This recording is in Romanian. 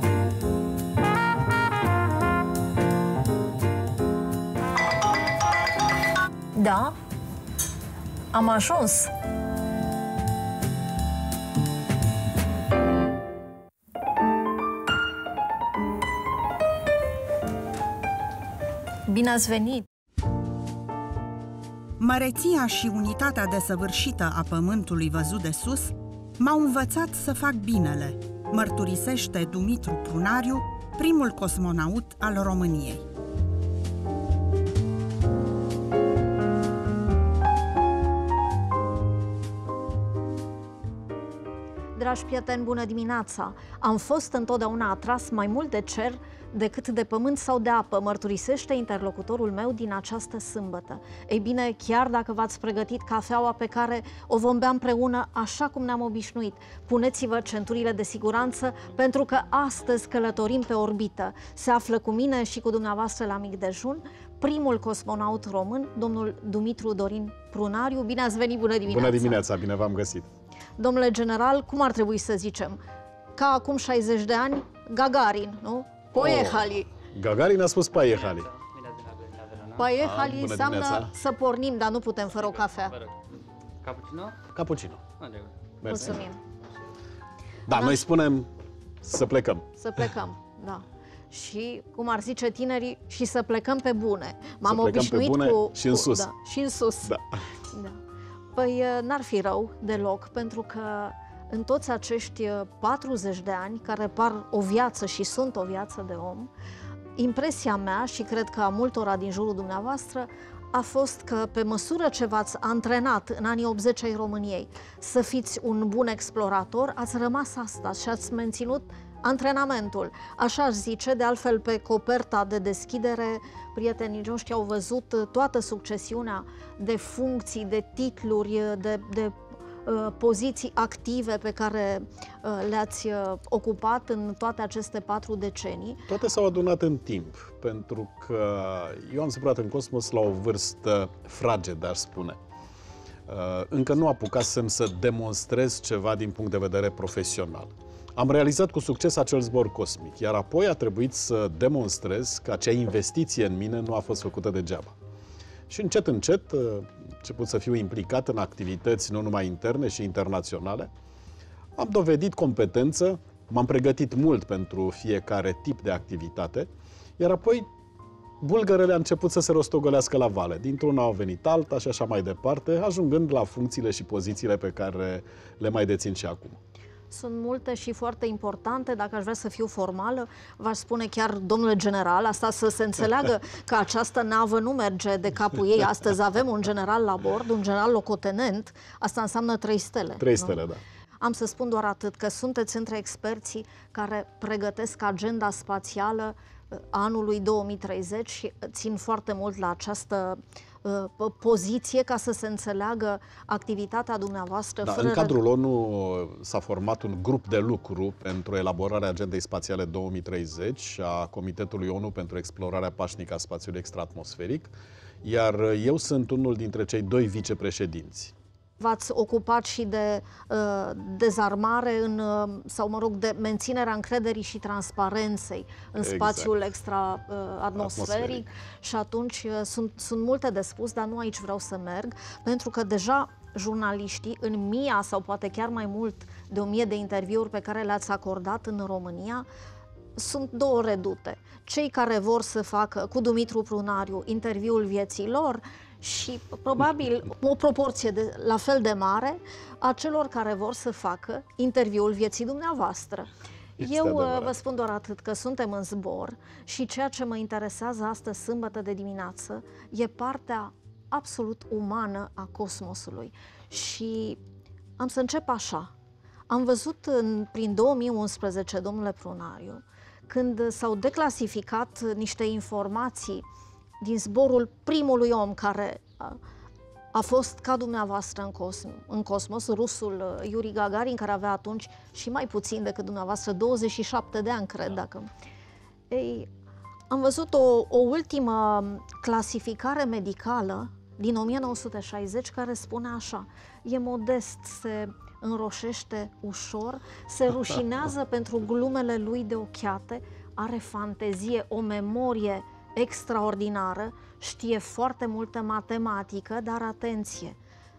Da, am ajuns. Bine ați venit! Măreția și unitatea desăvârșită a pământului văzut de sus m-au învățat să fac binele, mărturisește Dumitru Prunariu, primul cosmonaut al României. Dragi prieteni, bună dimineața! Am fost întotdeauna atras mai mult de cer decât de pământ sau de apă, mărturisește interlocutorul meu din această sâmbătă. Ei bine, chiar dacă v-ați pregătit cafeaua pe care o vom bea împreună așa cum ne-am obișnuit, puneți-vă centurile de siguranță pentru că astăzi călătorim pe orbită. Se află cu mine și cu dumneavoastră la mic dejun primul cosmonaut român, domnul Dumitru Dorin Prunariu. Bine ați venit, bună dimineața! Bună dimineața, bine v-am găsit! Domnule general, cum ar trebui să zicem? Ca acum 60 de ani, Gagarin, nu? Poiehali. Oh, Gagarin a spus Paiehali. Poiehali Ah, bună înseamnă dimineața. să pornim, dar nu putem fără o cafea. Cappuccino? Cappuccino. Alegur. Mersi. Mulțumim. Da, noi spunem să plecăm. Să plecăm, da. Și, cum ar zice tinerii, și să plecăm pe bune. M-am plecăm pe obișnuit bune cu... și în cu- sus. Da, și în sus. Da. Da. Păi uh, n-ar fi rău deloc, pentru că în toți acești uh, 40 de ani, care par o viață și sunt o viață de om, impresia mea și cred că a multora din jurul dumneavoastră a fost că pe măsură ce v-ați antrenat în anii 80 ai României să fiți un bun explorator, ați rămas asta și ați menținut antrenamentul. Așa aș zice, de altfel pe coperta de deschidere, prietenii noștri au văzut uh, toată succesiunea de funcții, de titluri, uh, de, de uh, poziții active pe care uh, le-ați uh, ocupat în toate aceste patru decenii. Toate s-au adunat în timp, pentru că eu am zburat în cosmos la o vârstă fragedă, aș spune. Uh, Încă nu apucasem să demonstrez ceva din punct de vedere profesional. Am realizat cu succes acel zbor cosmic, iar apoi a trebuit să demonstrez că acea investiție în mine nu a fost făcută degeaba. Și încet, încet, uh, început să fiu implicat în activități nu numai interne și internaționale. Am dovedit competență, m-am pregătit mult pentru fiecare tip de activitate, iar apoi bulgărele a început să se rostogolească la vale. Dintr-una au venit alta și așa mai departe, ajungând la funcțiile și pozițiile pe care le mai dețin și acum. Sunt multe și foarte importante. Dacă aș vrea să fiu formală, v-aș spune chiar, domnule general, asta să se înțeleagă că această navă nu merge de capul ei. Astăzi avem un general la bord, un general locotenent. Asta înseamnă trei stele. Trei nu? stele, da. Am să spun doar atât, că sunteți între experții care pregătesc agenda spațială uh, anului 2030 și țin foarte mult la această uh, po- poziție ca să se înțeleagă activitatea dumneavoastră. Da, fără în răd- cadrul ONU s-a format un grup de lucru pentru elaborarea agendei spațiale 2030 a Comitetului ONU pentru explorarea pașnică a spațiului extraatmosferic, iar eu sunt unul dintre cei doi vicepreședinți. V-ați ocupat și de uh, dezarmare în, uh, sau, mă rog, de menținerea încrederii și transparenței în Exact. spațiul extra-atmosferic Atmosferic. și atunci uh, sunt, sunt multe de spus, dar nu aici vreau să merg, pentru că deja jurnaliștii în mia sau poate chiar mai mult de o mie de interviuri pe care le-ați acordat în România, sunt două redute. Cei care vor să facă cu Dumitru Prunariu interviul vieții lor și probabil o proporție de, la fel de mare a celor care vor să facă interviul vieții dumneavoastră. Este Eu uh, adevărat. vă spun doar atât că suntem în zbor și ceea ce mă interesează astăzi, sâmbătă de dimineață, e partea absolut umană a cosmosului. Și am să încep așa. Am văzut în, prin 2011, domnule Prunariu, când s-au declasificat niște informații din zborul primului om care a, a fost ca dumneavoastră în, cosm, în cosmos, rusul uh, Yuri Gagarin, care avea atunci și mai puțin decât dumneavoastră, 27 de ani, cred, dacă... Ei, am văzut o, o ultimă clasificare medicală din 1960 care spune așa, e modest, se înroșește ușor, se rușinează pentru glumele lui de ochiate, are fantezie, o memorie extraordinară, știe foarte multă matematică, dar atenție,